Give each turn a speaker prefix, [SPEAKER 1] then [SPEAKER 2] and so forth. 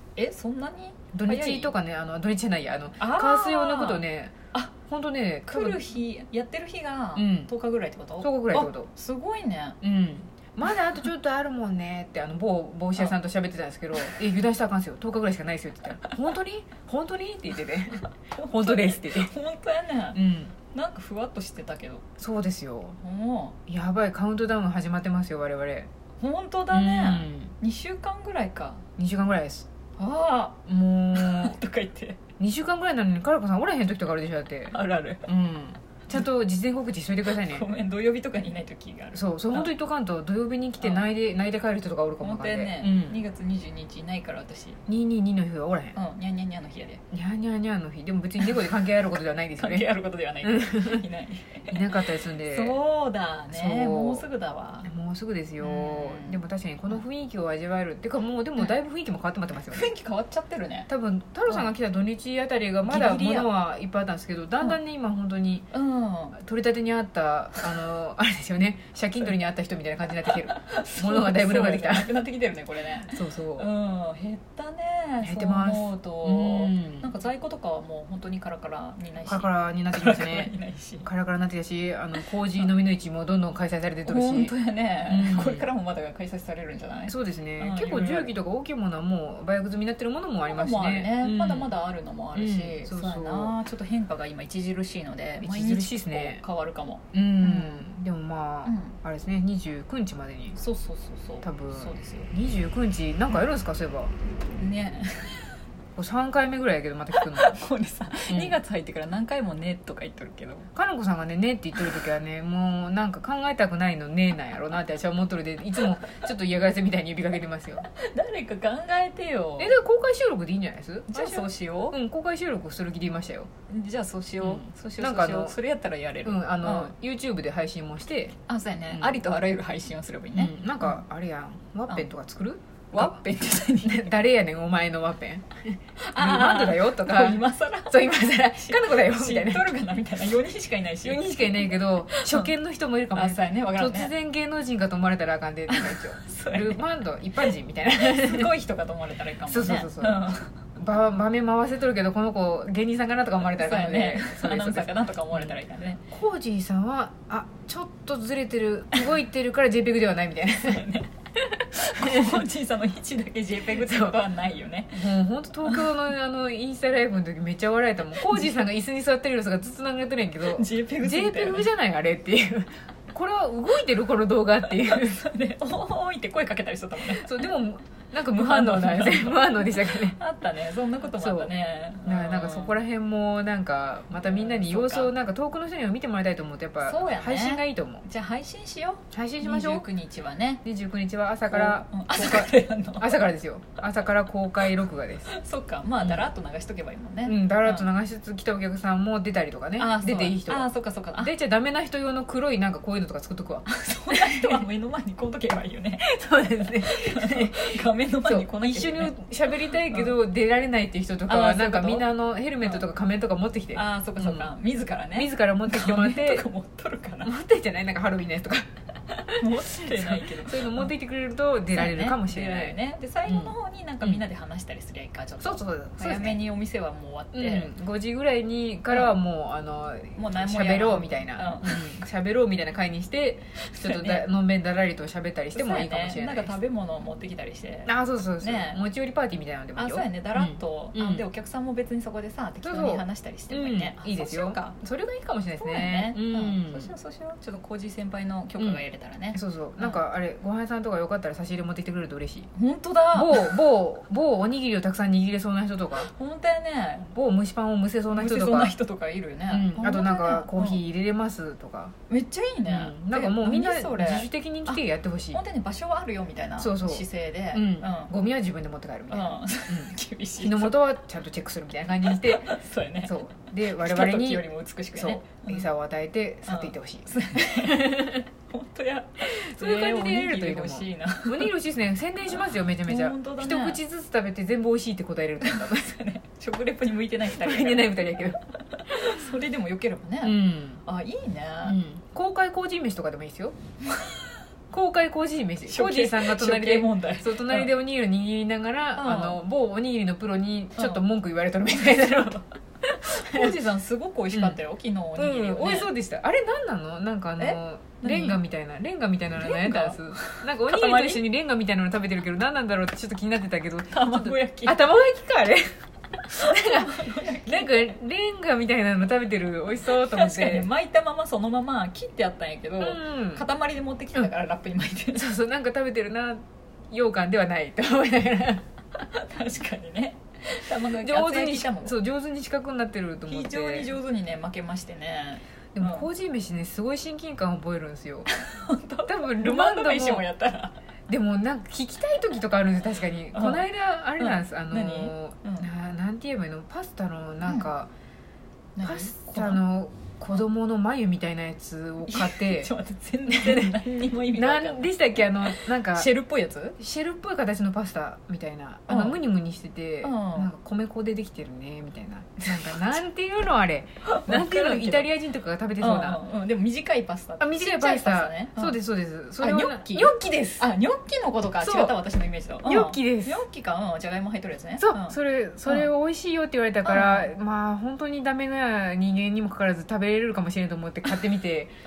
[SPEAKER 1] えそんなに
[SPEAKER 2] 土日とかねあの土日じゃないやあの
[SPEAKER 1] あー
[SPEAKER 2] カース用のことね
[SPEAKER 1] あ
[SPEAKER 2] 本当ね多
[SPEAKER 1] 来
[SPEAKER 2] 分
[SPEAKER 1] る日やってる日が
[SPEAKER 2] うん
[SPEAKER 1] 10日ぐらいってこと
[SPEAKER 2] 10日ぐらいってこと
[SPEAKER 1] あすごいね
[SPEAKER 2] うんまだあとちょっとあるもんねってあの某帽子屋さんと喋ってたんですけど「え油断したらあかんすよ10日ぐらいしかないですよ」って言った ら「本当に本当に?」って言ってて「本当です」って言って
[SPEAKER 1] 本当やね
[SPEAKER 2] うん
[SPEAKER 1] なんかふわっとしてたけど
[SPEAKER 2] そうですよ
[SPEAKER 1] も
[SPEAKER 2] やばいカウントダウン始まってますよ我々
[SPEAKER 1] う本当だね、2週間ぐらいか
[SPEAKER 2] うん、2週間ぐらいです
[SPEAKER 1] あ
[SPEAKER 2] もう
[SPEAKER 1] あとか言って
[SPEAKER 2] 2週間ぐらいなのにカラコさんおらへん時とかあるでしょだって
[SPEAKER 1] あるある
[SPEAKER 2] うんちゃんと事前告知しといてくださいね
[SPEAKER 1] ごめん土曜日とかにいない時がある
[SPEAKER 2] そうそう本当に言っとかんと土曜日に来て泣いで泣いて帰る人とかおるかも
[SPEAKER 1] 本
[SPEAKER 2] わ
[SPEAKER 1] 当
[SPEAKER 2] かん
[SPEAKER 1] や
[SPEAKER 2] で、
[SPEAKER 1] ね、
[SPEAKER 2] うん
[SPEAKER 1] 2月22日いないから私うん
[SPEAKER 2] 222の日はおらへん
[SPEAKER 1] ニャンニャンニャンの日やで
[SPEAKER 2] ニャーニャーニャーの日でも別に猫で関係あることではないですよ
[SPEAKER 1] 関係
[SPEAKER 2] ね
[SPEAKER 1] あることではないけどい ない
[SPEAKER 2] いなかったですんで
[SPEAKER 1] そうだね
[SPEAKER 2] そう
[SPEAKER 1] もうすぐだわ
[SPEAKER 2] もうすぐですよ
[SPEAKER 1] うん
[SPEAKER 2] でも確かにこの雰囲気を味わえるってかもうでもだいぶ雰囲気も変わってまってますよね
[SPEAKER 1] 雰囲気変わっちゃってるね
[SPEAKER 2] 多分太郎さんが来た土日あたりがまだ
[SPEAKER 1] ギリギリや
[SPEAKER 2] 物はいっぱいあったんですけどだんだんね今本当に
[SPEAKER 1] うん
[SPEAKER 2] 取り立てにあったあのあれですよね借金取りにあった人みたいな感じになってきてるものがだいぶなくなってき
[SPEAKER 1] そうね
[SPEAKER 2] た
[SPEAKER 1] なくなってきてるねこれね
[SPEAKER 2] そうそう
[SPEAKER 1] うん減ったね
[SPEAKER 2] 減ってます
[SPEAKER 1] そう思うと、
[SPEAKER 2] うん
[SPEAKER 1] なんか在庫とかはもう本当にカラカラにないし
[SPEAKER 2] カラカラになってき
[SPEAKER 1] カ
[SPEAKER 2] ま
[SPEAKER 1] ラ
[SPEAKER 2] し
[SPEAKER 1] カ
[SPEAKER 2] た
[SPEAKER 1] ラ
[SPEAKER 2] ね
[SPEAKER 1] にないし
[SPEAKER 2] カラカラになってきたしあの工事飲みの市もどんどん開催されてとる
[SPEAKER 1] 本
[SPEAKER 2] し
[SPEAKER 1] 当やね、
[SPEAKER 2] うん
[SPEAKER 1] これからもまだが開催されるんじゃない
[SPEAKER 2] そうですね
[SPEAKER 1] うん
[SPEAKER 2] 結構重機とか大きいものはもうバイク済みになってるものもありますし
[SPEAKER 1] もある
[SPEAKER 2] ね
[SPEAKER 1] ね、
[SPEAKER 2] うん
[SPEAKER 1] まだまだあるのもあるし、
[SPEAKER 2] うんそ
[SPEAKER 1] そうう
[SPEAKER 2] そう
[SPEAKER 1] やなちょっと変化が今著しいので毎
[SPEAKER 2] 著しい
[SPEAKER 1] 日
[SPEAKER 2] ですね
[SPEAKER 1] こう変わるかも、
[SPEAKER 2] うんでもま
[SPEAKER 1] うん
[SPEAKER 2] ああれですね29日までに
[SPEAKER 1] そうそうそうそう
[SPEAKER 2] 多分
[SPEAKER 1] そうですよ
[SPEAKER 2] 29日なんかやるんですかそういえばこ
[SPEAKER 1] ね
[SPEAKER 2] れ3回目ぐらいやけどま た聞くの
[SPEAKER 1] これさ、
[SPEAKER 2] うん
[SPEAKER 1] 2月入ってから何回も「ね」とか言っとるけど
[SPEAKER 2] かのこさんがね「ね」って言ってる時はねもうなんか考えたくないの「ね」なんやろうなって私は思っとるでいつもちょっと嫌がらせみたいに呼びかけてますよ
[SPEAKER 1] 誰か考えてよ
[SPEAKER 2] えだから公開収録でいいんじゃないです
[SPEAKER 1] じゃあそうしよう、
[SPEAKER 2] うん、公開収録する気でいましたよ、
[SPEAKER 1] じゃあそうしよう、
[SPEAKER 2] うん
[SPEAKER 1] そうしよう
[SPEAKER 2] なんかあ
[SPEAKER 1] そうしよ
[SPEAKER 2] の
[SPEAKER 1] うそれやったらやれる
[SPEAKER 2] うんあの YouTube で配信もして、
[SPEAKER 1] あそうやね、
[SPEAKER 2] うん
[SPEAKER 1] ありとあらゆる配信をすればいいね、
[SPEAKER 2] うんなんかあれやんワッペンとか作る、
[SPEAKER 1] ワッペンって何
[SPEAKER 2] 誰やねんお前のワッペン
[SPEAKER 1] あー
[SPEAKER 2] なんだよとか
[SPEAKER 1] 今更
[SPEAKER 2] そう今 更らかの子だよ
[SPEAKER 1] 知
[SPEAKER 2] み
[SPEAKER 1] った
[SPEAKER 2] いな
[SPEAKER 1] とるかなみたいな4人しかいないし
[SPEAKER 2] 4人しかいないけど初見の人もいるかも
[SPEAKER 1] あ
[SPEAKER 2] し
[SPEAKER 1] そう
[SPEAKER 2] れ
[SPEAKER 1] やねわか
[SPEAKER 2] ない
[SPEAKER 1] らん
[SPEAKER 2] 突
[SPEAKER 1] ね
[SPEAKER 2] 然芸能人かと思われたらあかんでなんか
[SPEAKER 1] そう
[SPEAKER 2] 一応
[SPEAKER 1] や
[SPEAKER 2] ル
[SPEAKER 1] ね
[SPEAKER 2] マンド一般人みたいな
[SPEAKER 1] すごい人かと思われたらいいかもね
[SPEAKER 2] そうそうそうそう
[SPEAKER 1] うん
[SPEAKER 2] ば場面回せとるけどこの子芸人さんかなとか思われたら
[SPEAKER 1] そう
[SPEAKER 2] ダ
[SPEAKER 1] や
[SPEAKER 2] メで
[SPEAKER 1] ね
[SPEAKER 2] そ
[SPEAKER 1] ア
[SPEAKER 2] うで
[SPEAKER 1] ナ
[SPEAKER 2] す
[SPEAKER 1] ウンサ
[SPEAKER 2] そう
[SPEAKER 1] ー
[SPEAKER 2] で
[SPEAKER 1] かなとか思われたらいいからね
[SPEAKER 2] すコージーさんはあちょっとずれてる動いてるから JPEG ではないみたいな
[SPEAKER 1] 個人差の位置だけ JPEG ってことはないよね
[SPEAKER 2] もう本当東 京のあのインスタライブの時めっちゃ笑えたもんコージーさんが椅子に座ってる様子がずっと流れてるんやけど
[SPEAKER 1] JPEG すぎたよ
[SPEAKER 2] JPEG
[SPEAKER 1] ね
[SPEAKER 2] じゃないあれっていうこれは動いてるこの動画っ ていう
[SPEAKER 1] で「おーい」って声かけたりしとったもんね
[SPEAKER 2] そうでもなんか無反応なんですね無反応でしたから ね
[SPEAKER 1] あったねそんなこともあったね
[SPEAKER 2] だからなんかそこら辺もなんかまたみんなに様子
[SPEAKER 1] そう
[SPEAKER 2] を
[SPEAKER 1] か
[SPEAKER 2] なんか遠くの人にも見てもらいたいと思うとやっぱ
[SPEAKER 1] そうやね
[SPEAKER 2] 配信がいいと思う
[SPEAKER 1] じゃあ配信しよ
[SPEAKER 2] 配
[SPEAKER 1] う
[SPEAKER 2] 信しましょう
[SPEAKER 1] 29日はね
[SPEAKER 2] 29日は朝から
[SPEAKER 1] うん朝からやんの
[SPEAKER 2] 朝からですよ朝から公開録画です
[SPEAKER 1] そっかまあだらっと流しとけばいいもんね
[SPEAKER 2] うんだらっと流しつつ来たお客さんも出たりとかね
[SPEAKER 1] あーそう
[SPEAKER 2] 出ていい人
[SPEAKER 1] あ
[SPEAKER 2] は
[SPEAKER 1] ーそっかそっかあ
[SPEAKER 2] 出ちゃダメな人用の黒いなんかこういうのとか作っとくわ
[SPEAKER 1] そんな人は目の前にこんとけばいいよね
[SPEAKER 2] そうです ね
[SPEAKER 1] 画面の前にこ
[SPEAKER 2] そう
[SPEAKER 1] の
[SPEAKER 2] 一緒に喋りたいけど出られないっていう人とか
[SPEAKER 1] あ
[SPEAKER 2] は
[SPEAKER 1] ーそうい
[SPEAKER 2] な
[SPEAKER 1] うんこと
[SPEAKER 2] かみんなあのヘルメットとか仮面とか持ってきて
[SPEAKER 1] ああそっかそっか、自らね
[SPEAKER 2] 自ら持ってきてもらっ
[SPEAKER 1] 画面
[SPEAKER 2] て
[SPEAKER 1] とか持っとるかな
[SPEAKER 2] 持ってきてないなんかハロウィンのやつとか
[SPEAKER 1] 持ってないけど
[SPEAKER 2] そういうの持ってきてくれると出られるかもしれない、
[SPEAKER 1] 出られるねで最後の方になんかみんなで話したりすりゃいいかちょっと
[SPEAKER 2] そうそうそうそうで
[SPEAKER 1] 早
[SPEAKER 2] す
[SPEAKER 1] め
[SPEAKER 2] ね
[SPEAKER 1] にお店はもう終わっ
[SPEAKER 2] うん、
[SPEAKER 1] て、
[SPEAKER 2] 5時ぐらいにからはもう、あの
[SPEAKER 1] もう何もやらん
[SPEAKER 2] 喋ろうみたいな
[SPEAKER 1] うん
[SPEAKER 2] うん喋、ろうみたいな会にしてちょっと
[SPEAKER 1] そうや
[SPEAKER 2] だのんべんだらりと喋ったりしてもいいかもしれな
[SPEAKER 1] そうやね
[SPEAKER 2] い
[SPEAKER 1] ん
[SPEAKER 2] で
[SPEAKER 1] か
[SPEAKER 2] す、
[SPEAKER 1] 食べ物を持ってきたりして
[SPEAKER 2] あそうそうそう、
[SPEAKER 1] ね
[SPEAKER 2] 持ち寄りパーティーみたいなのでもいい
[SPEAKER 1] あ
[SPEAKER 2] よ
[SPEAKER 1] そうやねだらっと、
[SPEAKER 2] うん
[SPEAKER 1] あ
[SPEAKER 2] うん
[SPEAKER 1] でお客さんも別にそこでさ適
[SPEAKER 2] そう
[SPEAKER 1] 当
[SPEAKER 2] そう
[SPEAKER 1] に話したりしてもいいね
[SPEAKER 2] うんいいですよ
[SPEAKER 1] あそうしようか
[SPEAKER 2] それがいいかもしれないです
[SPEAKER 1] そうやね、
[SPEAKER 2] ねん
[SPEAKER 1] うんそうしようそうしようちょっとコージー先輩の許可が得れたらね、
[SPEAKER 2] そうそうなんかあれご飯屋さんとかよかったら差し入れ持ってきてくれると嬉しい
[SPEAKER 1] 本当だ
[SPEAKER 2] 某某某おにぎりをたくさん握れそうな人とか
[SPEAKER 1] 本当やね
[SPEAKER 2] 某蒸しパンを蒸せそうな
[SPEAKER 1] 無
[SPEAKER 2] 人
[SPEAKER 1] せ
[SPEAKER 2] と
[SPEAKER 1] そうな
[SPEAKER 2] か
[SPEAKER 1] 人とかいるよね、
[SPEAKER 2] うん、あとなんかコーヒー
[SPEAKER 1] ー、
[SPEAKER 2] 入れれますとか、
[SPEAKER 1] うんめっちゃいいね、
[SPEAKER 2] うんなんかもうみんな
[SPEAKER 1] 何それ
[SPEAKER 2] 自主的に来てやってほしい
[SPEAKER 1] 本当に場所はあるよみたいな
[SPEAKER 2] そうそう
[SPEAKER 1] 姿勢で
[SPEAKER 2] うん
[SPEAKER 1] うん
[SPEAKER 2] ゴミは自分で持って帰るみたいな、
[SPEAKER 1] うん厳
[SPEAKER 2] うん
[SPEAKER 1] しい
[SPEAKER 2] 火の元はちゃんとチェックするみたいな感じにして
[SPEAKER 1] そうやね
[SPEAKER 2] そう で我
[SPEAKER 1] 我
[SPEAKER 2] 々
[SPEAKER 1] 々に
[SPEAKER 2] に
[SPEAKER 1] よりも美しくや
[SPEAKER 2] そう
[SPEAKER 1] ね
[SPEAKER 2] 餌を与えて去っていってほしい、
[SPEAKER 1] 本当や
[SPEAKER 2] そういう感じでやれるといいと
[SPEAKER 1] ねおにぎり
[SPEAKER 2] 思う
[SPEAKER 1] 欲しいな
[SPEAKER 2] おにぎり美味しいですね宣伝しますよめちゃめちゃ、
[SPEAKER 1] 本当だね
[SPEAKER 2] 一口ずつ食べて全部美味しいって答えれると思う
[SPEAKER 1] 食レポに向いてない2人
[SPEAKER 2] 食べれないみたいだけど
[SPEAKER 1] それでもよければね、
[SPEAKER 2] うん、
[SPEAKER 1] あいいね、
[SPEAKER 2] うん、公開工事飯とかでもいい ですよ公開工事飯
[SPEAKER 1] 処
[SPEAKER 2] 工
[SPEAKER 1] 刑
[SPEAKER 2] 事さんが隣
[SPEAKER 1] 処刑
[SPEAKER 2] で
[SPEAKER 1] 問題
[SPEAKER 2] そう隣でおにぎりを握りながら、
[SPEAKER 1] うん
[SPEAKER 2] あの某おにぎりのプロにちょっと文句言われとるみたいなの、
[SPEAKER 1] コージさんすごく美味しかったよ、昨日お
[SPEAKER 2] う
[SPEAKER 1] にぎりを、
[SPEAKER 2] ん、
[SPEAKER 1] ね
[SPEAKER 2] 美味しそうでしたあれ何なのなんかあの
[SPEAKER 1] 何
[SPEAKER 2] レンガみたいなレンガみたいなの何やったんですなんかおにぎりと一緒にレンガみたいなの食べてるけど何なんだろうってちょっと気になってたけど
[SPEAKER 1] 卵焼き
[SPEAKER 2] あ卵焼きかあれ なんかレンガみたいなの食べてる美味しそうと思っ
[SPEAKER 1] 確
[SPEAKER 2] て
[SPEAKER 1] かに巻いたままそのまま切ってあったんやけど、
[SPEAKER 2] うん
[SPEAKER 1] 塊で持ってきてたからラップに巻いて
[SPEAKER 2] そうそうなんか食べてるな羊羹ではないと思いながら
[SPEAKER 1] 確かにね卵焼き
[SPEAKER 2] 上
[SPEAKER 1] 厚
[SPEAKER 2] 手
[SPEAKER 1] 焼
[SPEAKER 2] に
[SPEAKER 1] きしたもん
[SPEAKER 2] そう上手に四角になってると思っ
[SPEAKER 1] 非
[SPEAKER 2] て
[SPEAKER 1] 常に上手にね負けましてね
[SPEAKER 2] でも
[SPEAKER 1] うん
[SPEAKER 2] 麹飯ねすごい親近感覚えるんですよ
[SPEAKER 1] 本当
[SPEAKER 2] 多分ル
[SPEAKER 1] ル
[SPEAKER 2] マ
[SPEAKER 1] マ
[SPEAKER 2] ン
[SPEAKER 1] ン
[SPEAKER 2] ド
[SPEAKER 1] ド
[SPEAKER 2] も
[SPEAKER 1] 飯もやったら
[SPEAKER 2] でもなんか聞きたい時とかあるんです確かに
[SPEAKER 1] ん
[SPEAKER 2] この間あれなんです、あの
[SPEAKER 1] 何うん
[SPEAKER 2] ななんて言えばいいのパスタのなんか、パスタ
[SPEAKER 1] 何
[SPEAKER 2] の子供の眉みたいなやつを買っ
[SPEAKER 1] いや
[SPEAKER 2] て
[SPEAKER 1] ちょっと待って全然何にも意味が分か
[SPEAKER 2] 何
[SPEAKER 1] んな
[SPEAKER 2] でしたっけあのなんか
[SPEAKER 1] いシェルっぽいやつ
[SPEAKER 2] シェルっぽい形のパスタみたいなあ
[SPEAKER 1] う
[SPEAKER 2] の、
[SPEAKER 1] ん
[SPEAKER 2] ムニムニしてて、
[SPEAKER 1] うん
[SPEAKER 2] なんか米粉でできてるねみたいななんかなんていうのあれなんてい う
[SPEAKER 1] わから
[SPEAKER 2] の
[SPEAKER 1] んけど
[SPEAKER 2] イタリア人とかが食べてそうな、
[SPEAKER 1] うんうんうんでも短いパスタ
[SPEAKER 2] あ短いパスタ
[SPEAKER 1] ちっちゃね
[SPEAKER 2] そうですすそうですそ
[SPEAKER 1] あ
[SPEAKER 2] れは
[SPEAKER 1] ニョッキ
[SPEAKER 2] ニョッキです
[SPEAKER 1] あニョッキのことか
[SPEAKER 2] そう
[SPEAKER 1] 違った私のイメージとうん
[SPEAKER 2] ニョッキです
[SPEAKER 1] ニョッキかうんじゃがいも入っとるやつね
[SPEAKER 2] そう、
[SPEAKER 1] ん
[SPEAKER 2] それそれを美味しいよって言われたから、まあ本当にダメな人間にもかかわらず食べれるかもしれんと思って買ってみて